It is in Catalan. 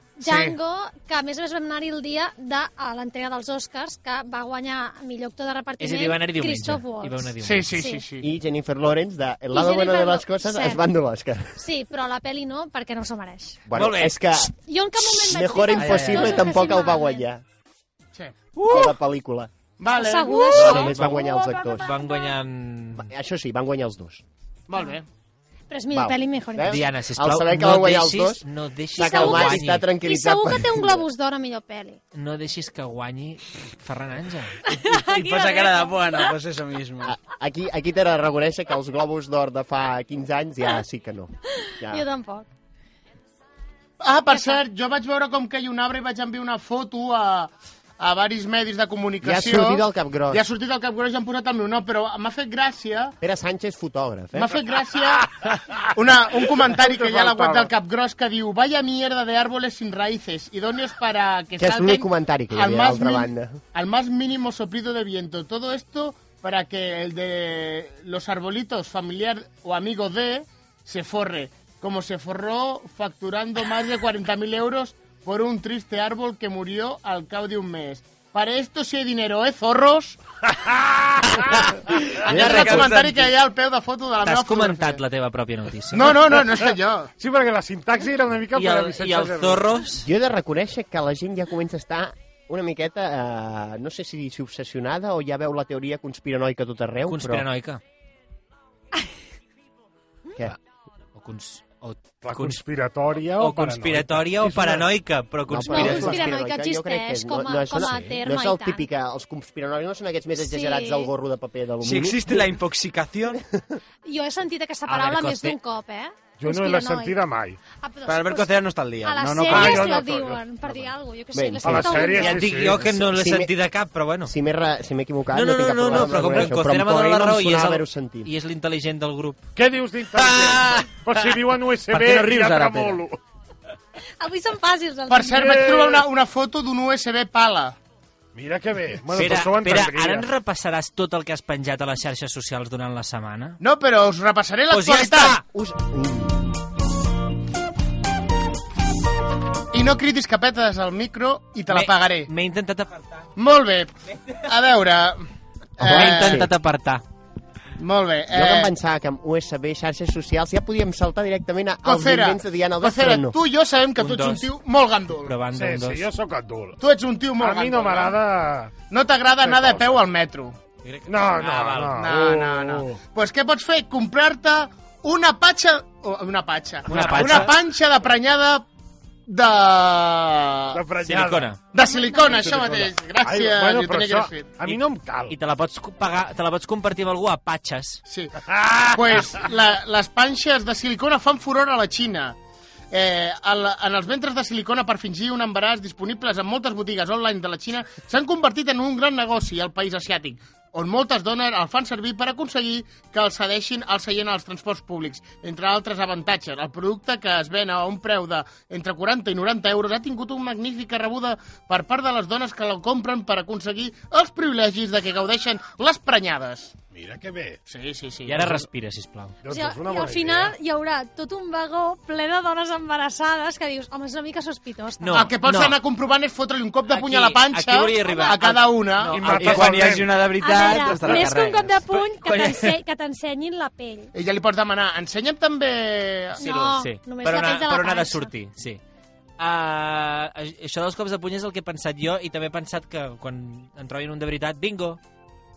Django, que a més a més vam anar-hi el dia de a l'entrega dels Oscars, que va guanyar millor actor de És repartiment a dir, va anar-hi diumenge. Christoph Waltz. I va anar Sí, sí, sí. Sí. sí. I Jennifer Lawrence, de El I lado bueno de Jennifer las cosas, Lawrence, es van de l'Òscar. Sí, però la peli no, perquè no s'ho mereix. Bueno, Molt bé. és que Jo en cap moment vaig Mejor dir que les Impossible coses tampoc fessin el va malament. guanyar, sí. de la pel·lícula. Vale. Uh! Segur No, d'això? només van guanyar els actors. Van guanyant... Això sí, van guanyar els dos. Molt bé. Però és millor Val. peli Mejor Veus? Impossible. Diana, sisplau, Al saber que no van guanyar els deixis, dos, no deixis s'ha I que segur calmat que- i està guanyi. I tranquil·litzat. segur que per- té un globus d'or a millor peli. No deixis que guanyi Ferran Àngel. I posa cara de bueno, pues eso mismo. A- Aquí, aquí t'he de reconèixer que els globus d'or de fa 15 anys ja sí que no. Ja. Jo tampoc. Ah, per cert, jo vaig veure com caia un arbre i vaig enviar una foto a, a varis medis de Ja ha comunicació. sortit el cap gros. Ja ha sortit el cap gros i han posat el meu nom, però m'ha fet gràcia... Pere Sánchez, fotògraf, M'ha eh? fet gràcia una, un comentari que hi ha a la web del Capgros que diu Vaya mierda de árboles sin raíces, idóneos para que, Que és salten l'únic comentari que hi havia al a l'altra más banda. Al más mínimo soplido de viento. Todo esto para que el de los arbolitos familiar o amigo de se forre, como se forró facturando más de 40.000 euros por un triste árbol que murió al cabo de un mes. Para esto sí hay dinero, ¿eh, zorros? Aquest és el comentari que hi ha al peu de foto de la meva T'has fotografia. comentat la teva pròpia notícia. No, no, no, no he estat jo. Sí, perquè la sintaxi era una mica... I per a el, Vicenç i el Ferrer. Zorros... Jo he de reconèixer que la gent ja comença a estar una miqueta, eh, no sé si dir-s'hi obsessionada o ja veu la teoria conspiranoica a tot arreu, Conspiranoica. però... Què? O, cons... o, La cons... conspiratòria o, o conspiratòria o paranoica, però No, conspiranoica. conspiranoica jo crec que existeix com a- és, com a no, terme No és i el tant. típic, eh, els conspiranoics no són aquests més exagerats Sí. del gorro de paper de Si existe la intoxicación, Jo he sentit aquesta A ver, paraula Coste- més d'un cop, eh? Jo no l'he sentida mai. Ah, però, para Albert Cocera no está al día. A les No, no, no, cal. sèries Ah, jo la no, jo- diuen, per dir alguna cosa. Jo que sé, Bé, l'he a sentit les algun sèries dia. Ja et dic jo que no l'he Si me- sentit de cap, però bueno. Si m'he re- si m'he equivocat, No, no, no, tinc cap no, no problema, però com que reconèixer-ho, Cocera em m'ha donat la coïna, raó em i és, sonava haver-ho el, sentit. i és l'intel·ligent del grup. Què dius d'intel·ligent? Ah! Però si diuen USB, Per què no rius ja ara, tremolo. Avui són fàcils, els Per cert, vaig trobar una, una foto d'un USB pala. Mira que bé. Bueno, doncs però Pere, això ho Pere, entendria. ara ens repassaràs tot el que has penjat a les xarxes socials durant la setmana? No, però us repassaré Doncs ja està! l'actualitat. Us... Mm. I no cridis capetes al micro i te la M'he- pagaré. M'he intentat apartar. Molt bé. A veure... M'he Eh, intentat apartar. molt bé. Jo que em Eh, pensava que amb USB, xarxes socials, ja podíem saltar directament als Cocera, invents de Diana Albert, Cocera, però no. tu i jo sabem que Un, tu ets un dos. tio molt gandul. Però van Sí, d'un sí, dos. jo sóc adult. Tu ets un tio molt A mi gandul. no eh? m'agrada... No t'agrada anar de peu al metro. No, no, Ah, val. no. No, Oh. no, no. Pues què pots fer? Comprar-te una patxa... o- Una patxa. Una patxa. Una panxa de prenyada de... De franyada. Silicona. De silicona, això mateix. Gràcies, Ai, bueno, ho però tenia que això, hagués fet. a mi no em cal. I te la pots pagar, te la pots compartir amb algú a patxes. Sí. Ah! Pues la, les panxes de silicona fan furor a la Xina. Eh, el, en els ventres de silicona per fingir un embaràs disponibles en moltes botigues online de la Xina s'han convertit en un gran negoci al país asiàtic. on moltes dones el fan servir per aconseguir que el cedeixin al seient als transports públics. Entre altres avantatges, el producte que es ven a un preu de entre 40 i 90 euros ha tingut una magnífica rebuda per part de les dones que la compren per aconseguir els privilegis de que gaudeixen les prenyades. Mira que bé. Sí, sí, sí. I ara respira, sisplau. Doncs o sigui, és una i bona al final idea. hi haurà tot un vagó ple de dones embarassades que dius, home, és una mica sospitós. No, el que pots no. anar comprovant és fotre-li un cop de puny a la Aquí- panxa aquí volia arribar. a cada una. No. No. Marta, I quan hi hagi una de A veritat, veure, estarà més que un cop de puny, que Quan- t'ense- que t'ensenyin la pell. I ja li pots demanar, ensenya'm també... no, sí. només per la on, ha- pell de la per on ha de panxa. sortir, sí. Uh, això dels cops de puny és el que he pensat jo i també he pensat que quan en trobin un de veritat, bingo!